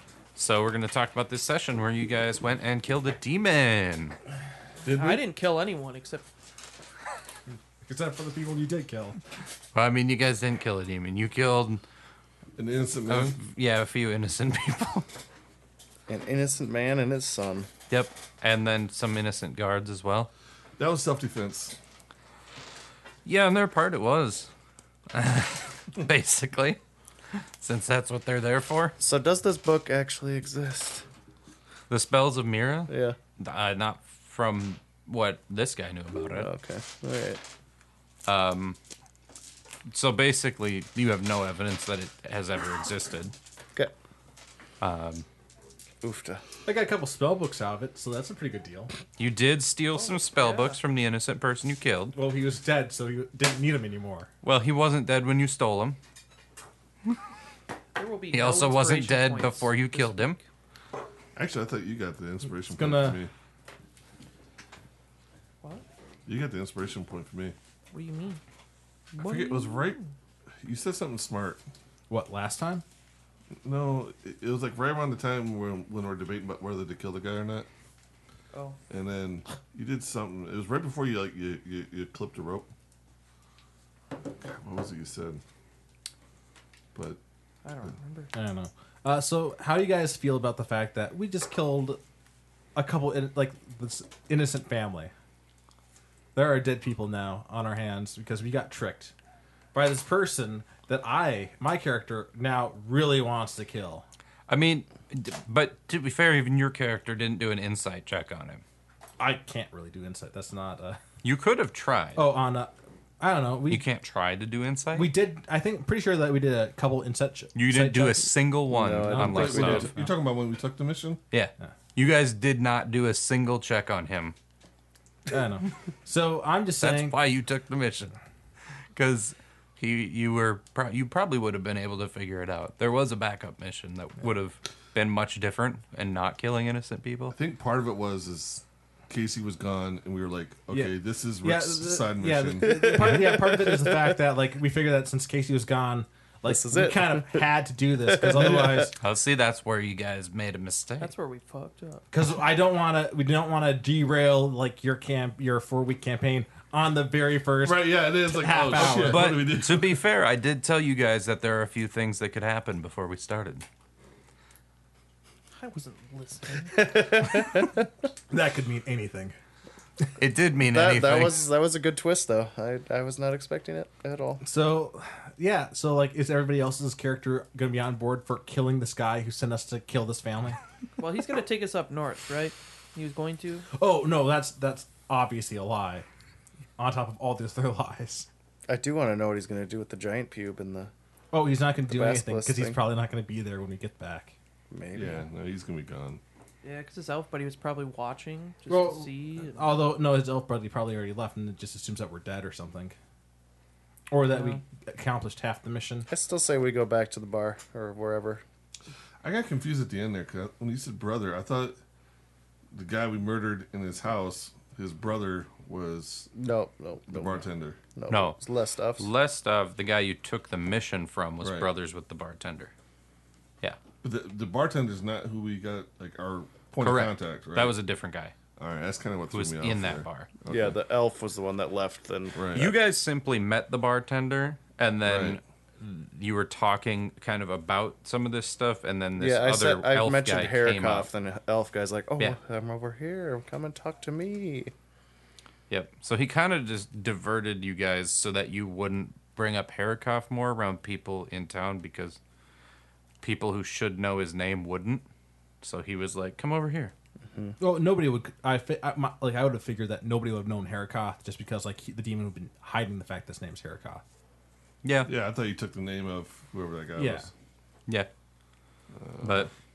So we're going to talk about this session where you guys went and killed a demon. Did I we? didn't kill anyone except Except for the people you did kill. Well, I mean, you guys didn't kill a demon. You killed, An innocent a, man. yeah, a few innocent people. An innocent man and his son. yep. And then some innocent guards as well. That was self defense. Yeah, on their part, it was. Basically. Since that's what they're there for. So does this book actually exist? The spells of Mira? Yeah. Uh, not from what this guy knew about it. Okay. All right. So basically, you have no evidence that it has ever existed. Okay. Um. Oofta. I got a couple spell books out of it, so that's a pretty good deal. You did steal some spell books from the innocent person you killed. Well, he was dead, so he didn't need him anymore. Well, he wasn't dead when you stole him. there will be. He no also wasn't inspiration dead points. before you killed him. Actually, I thought you got the inspiration point gonna- for me. What? You got the inspiration point for me. What do you mean? I forget, it was right. You said something smart. What, last time? No, it, it was like right around the time when, when we're debating about whether to kill the guy or not. Oh, And then you did something. It was right before you like you, you, you clipped a rope. God, what was it you said? But I don't remember. I don't know. Uh, so, how do you guys feel about the fact that we just killed a couple, in, like this innocent family? There are dead people now on our hands because we got tricked by this person that I, my character, now really wants to kill. I mean, d- but to be fair, even your character didn't do an insight check on him. I can't really do insight. That's not. Uh, You could have tried. oh, on. Uh, I don't know. We You can't try to do insight. we did. I think pretty sure that we did a couple insight. ch- you insight didn't do a checks. single one No, I don't on think Last we Love. did. you're talking about when we took the mission. Yeah. You guys did not do a single check on him. I don't know. So I'm just That's saying. why you took the mission. Because he, you were, pro- you probably would have been able to figure it out. There was a backup mission that would have been much different and not killing innocent people. I think part of it was is Casey was gone, and we were like, okay, Yeah. this is yeah, Rick's the- side yeah, mission. the- part, yeah, part of it is the fact that like we figured that since Casey was gone, like This is we it. kind of had to do this because otherwise, Oh, see, that's where you guys made a mistake. that's where we fucked up. because I don't want to, we don't want to derail like your camp, your four week campaign on the very first. right? Yeah, it is like Half oh, hour. shit, what do we do? but to be fair, I did tell you guys that there are a few things that could happen before we started. I wasn't listening. That could mean anything. It did mean That, anything. that was that was a good twist though. I I was not expecting it at all. So, yeah. So like, is everybody else's character gonna be on board for killing this guy who sent us to kill this family? well, he's gonna take us up north, right? He was going to. Oh no, that's that's obviously a lie. On top of all these other lies. I do want to know what he's gonna do with the giant pube and the Oh, he's not going to do anything basilisk because he's thing. probably not going to be there when we get back. maybe. yeah, no, he's gonna be gone. Yeah, because it's elf, but he was probably watching just Well, to see. and- Although no, his elf buddy probably already left, and it just assumes that we're dead or something, or that we Yeah. accomplished half the mission. I still say we go back to the bar or wherever. I got confused at the end there because when you said brother, I thought the guy we murdered in his house, his brother was No, no, the no, bartender. no. No. It's less stuff. Less of the guy you took the mission from was Right. brothers with the bartender. Yeah, But the, the bartender's not who we got like our point of correct. contact. Right? That was a different guy all right. That's kind of what who threw was me off in that there. bar. Yeah, the elf was the one that left. Then Right. You guys simply met the bartender, and then Right. you were talking kind of about some of this stuff, and then this yeah, I other said I elf mentioned guy came up. Harakoff, and elf guy's like, oh, Yeah. I'm over here. Come and talk to me. Yep. So he kind of just diverted you guys so that you wouldn't bring up Harakoff more around people in town because people who should know his name wouldn't. So he was like, "Come over here." Well, nobody would. I, fi- I my, like. I would have figured that nobody would have known Harakoth just because like he, the demon would have been hiding the fact this name's Harakoth. Yeah. Yeah. Yeah, I thought you took the name of whoever that guy Yeah. was. but